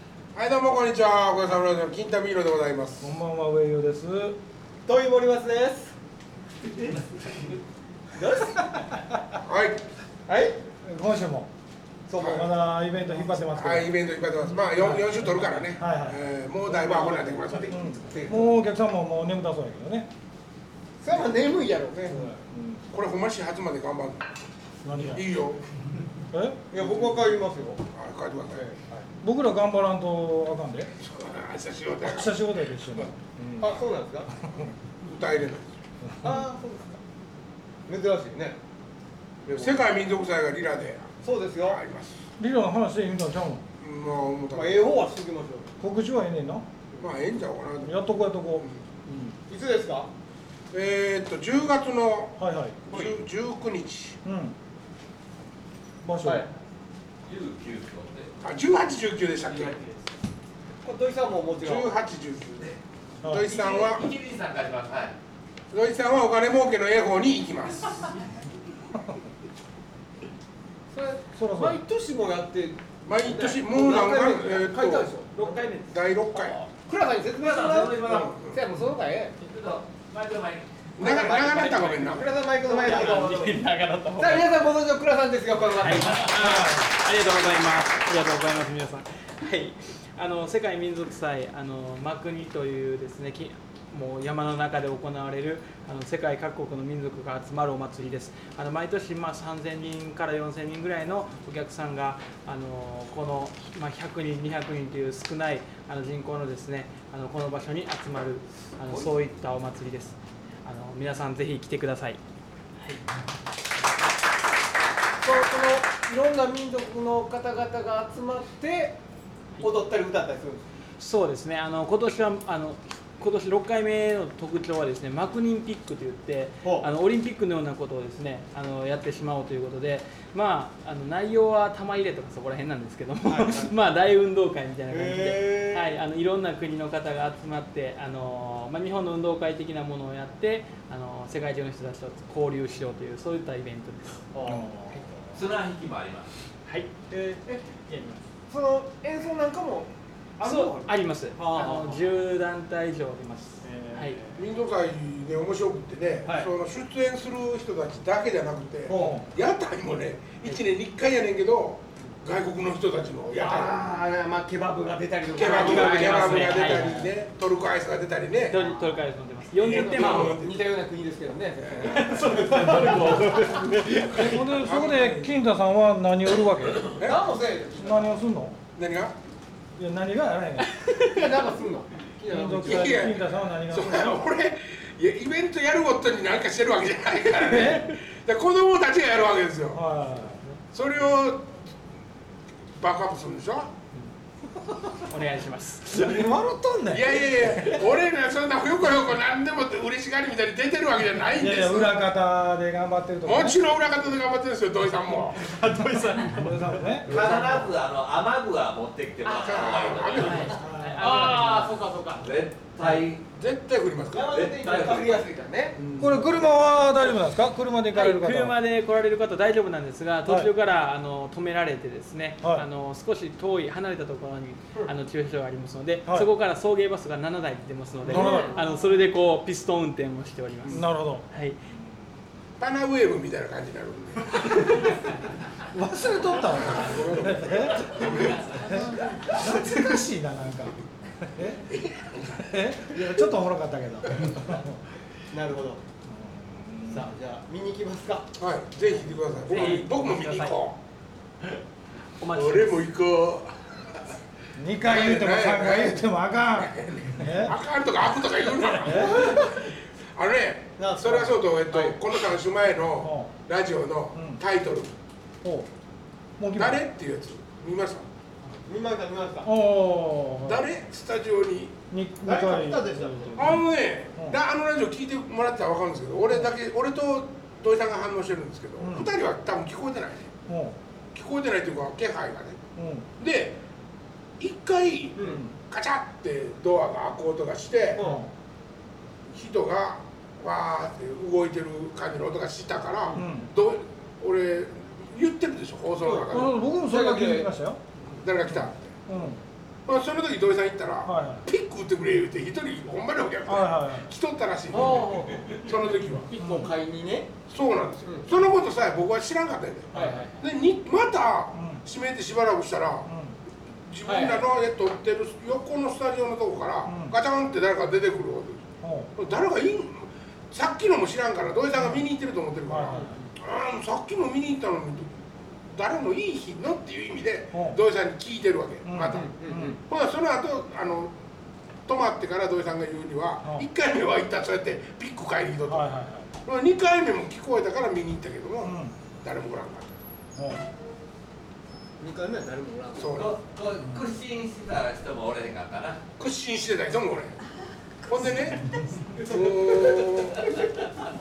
はいどうもこんにちは小屋さんラジオの金田ビーロでございますこんばんは、上与です。とい森松です。はいはい。今週も、そうも。まだイベント引っ張ってますけど、はいイベントいっぱいやってますまあ 4, 四週取るからね、はいはいえーもうだいぶアホになってきましたね、でもうお客さんももう眠たそうやけどね。それは眠いやろね。うこれほんま始発まで頑張ん、何がるえいいよいや僕は帰りますよ。あ帰ってください僕ら頑張らんとあかんで。明日しようだよ久しぶりで一緒に。あ、そうなんですか。歌入れないあ、そうですか。珍しいね。世界民族祭がリラでそうですよ。ありますリロの話で見たんちゃうのまあ思ったまあ絵本はしてきましょ告知はええねんな。まあええんちゃうかなとやっとこうやっとこう。いつですか。えー、っと10月のう。はいはい。 10 19日うん。場所。はい。 19とあ1819でしたっけで、これ土井さんももちろん。 1819ではいドイツさんは池水さんがあります。はい。土井さんはお金儲けの英語に行きますそれそろそろ毎年もやって。毎年もう何回もえーっ書いたでしとょ。 6回目です。第6回クラさんに説明してもらう。せやもうその回えちょっと、前と前に。え。長長かったらごめんなクラさんマイクの前だけど。池水さんがだった。さあ皆さんご存知のクラさんですよ。この方。ありがとうございます。ありがとうございます、皆さん。はい、あの世界民族祭、あのマクニというですね、きもう山の中で行われるあの世界各国の民族が集まるお祭りです。あの毎年まあ3000人から4000人ぐらいのお客さんがあのこのまあ100人200人という少ないあの人口のですね、あのこの場所に集まるあのそういったお祭りです。あの皆さんぜひ来てください。そのいろんな民族の方々が集まって踊ったり歌ったりするんですそうですね。あの今年はあの今年6回目の特徴はですね、マクニンピックといってほ、うあのオリンピックのようなことをですね、あのやってしまおうということで、まああの内容は玉入れとかそこら辺なんですけども、はいはい まあ大運動会みたいな感じでへ、ーはい、あのいろんな国の方が集まって、あのまあ日本の運動会的なものをやって、あの世界中の人たちと交流しようというそういったイベントです。綱引きもあります。はい、ええやります。その演奏なんかもあるのそうあります。あああの10団体以上あります。えーはい。民族祭で面白くってね、はいその出演する人たちだけじゃなくて、ほ屋台もね1年に1回やねんけど外国の人たちの屋台あーまあケバブが出たりとかケバブケバがブケバブが出たはいりねトルコアイスが出たりねトルトルコアイス飲んでます。40点ま満。あ似たような国ですけどねそこで、そこで、金田さんは何を売るわけえ何もせえよ何をすんの何がいや、何がやらへんねん。何もすんの民族いや祭、金田さんは何がすそんうの俺いやイベントやるごとに何かしてるわけじゃないからねだから子供たちがやるわけですよはそれをバックアップするんでしょお願いします。い。何笑っとんねんいやいやいや、俺らそんなふよこよこなんでもって嬉しがりみたいに出てるわけじゃないんいでやすいや裏方で頑張ってるとか、ね、もちろん裏方で頑張ってるんですよ、土井さんも。これさんもね必ず、あの、雨具は持ってきてます。ああ、そうかそうか。絶対。絶対振りますから。山出ていたら分かりやすいからねこれ車は大丈夫なんですか車で行かはれい、る方、車で来られる方大丈夫なんですが途中から、あの止められてですね、はいあの少し遠い離れたところにあの駐車場がありますので、はいそこから送迎バスが7台出ますので、 7あのそれでこうピストン運転をしております。なるほどはい、パナウェーブみたいな感じになるんで。忘れとったの懐かしいななんかええいやちょっとおもろかったけどなるほどささあじゃあ見に行きますかはい、ぜひ来てください。僕もぜひ僕も見に行こあおう。待ちして俺も行こ2回言うても3回言うてもあかんう。えあかんとか悪とか言うな。あのねなん、すかそれはそうと、えっとはい、この3週前のラジオのうんタイトル、おもう決ま誰っていうやつ、見ました見ました見ましたおお誰スタジオに。 2誰か来た回でしょあのね、うんだあのラジオ聞いてもらってたら分かるんですけど俺だけ俺と土井さんが反応してるんですけど、うん二人は多分聞こえてないねうんうん聞こえてないというか気配がねで一回うんカチャってドアが開く音がして、人がわーって動いてる感じの音がしたから、うんどう俺言ってるでしょ放送の中で、うん僕もそれが気づきましたよ誰が来たってうまあ、その時土井さん行ったら、はいはいピック打ってくれ言うて一人ほんまにお客さん、はいはいはい来とったらしいああその時は一本買いにね、そうなんですよ、うんそのことさえ僕は知らんかったよねはいはでいにまたうん閉めてしばらくしたら、自分らの絵撮ってる横のスタジオのとこから、うんガチャンって誰か出てくるわけですうんほ誰がいいんさっきのも知らんから土井さんが見に行ってると思ってるから、はいはいうんさっきも見に行ったのに誰もいい日のっていう意味でうん土井さんに聞いてるわけ、うんまた、ううんうんほなその後あの泊まってから土井さんが言うには、うん一1回目は行ったそうやってピック買いに行くと、はいはいはまあ2回目も聞こえたから見に行ったけども、いうん誰も来らんかっほう二回目は誰もおらんたそうここ屈伸してた人もおれへんかったな屈伸してた人 も俺ほんでね そう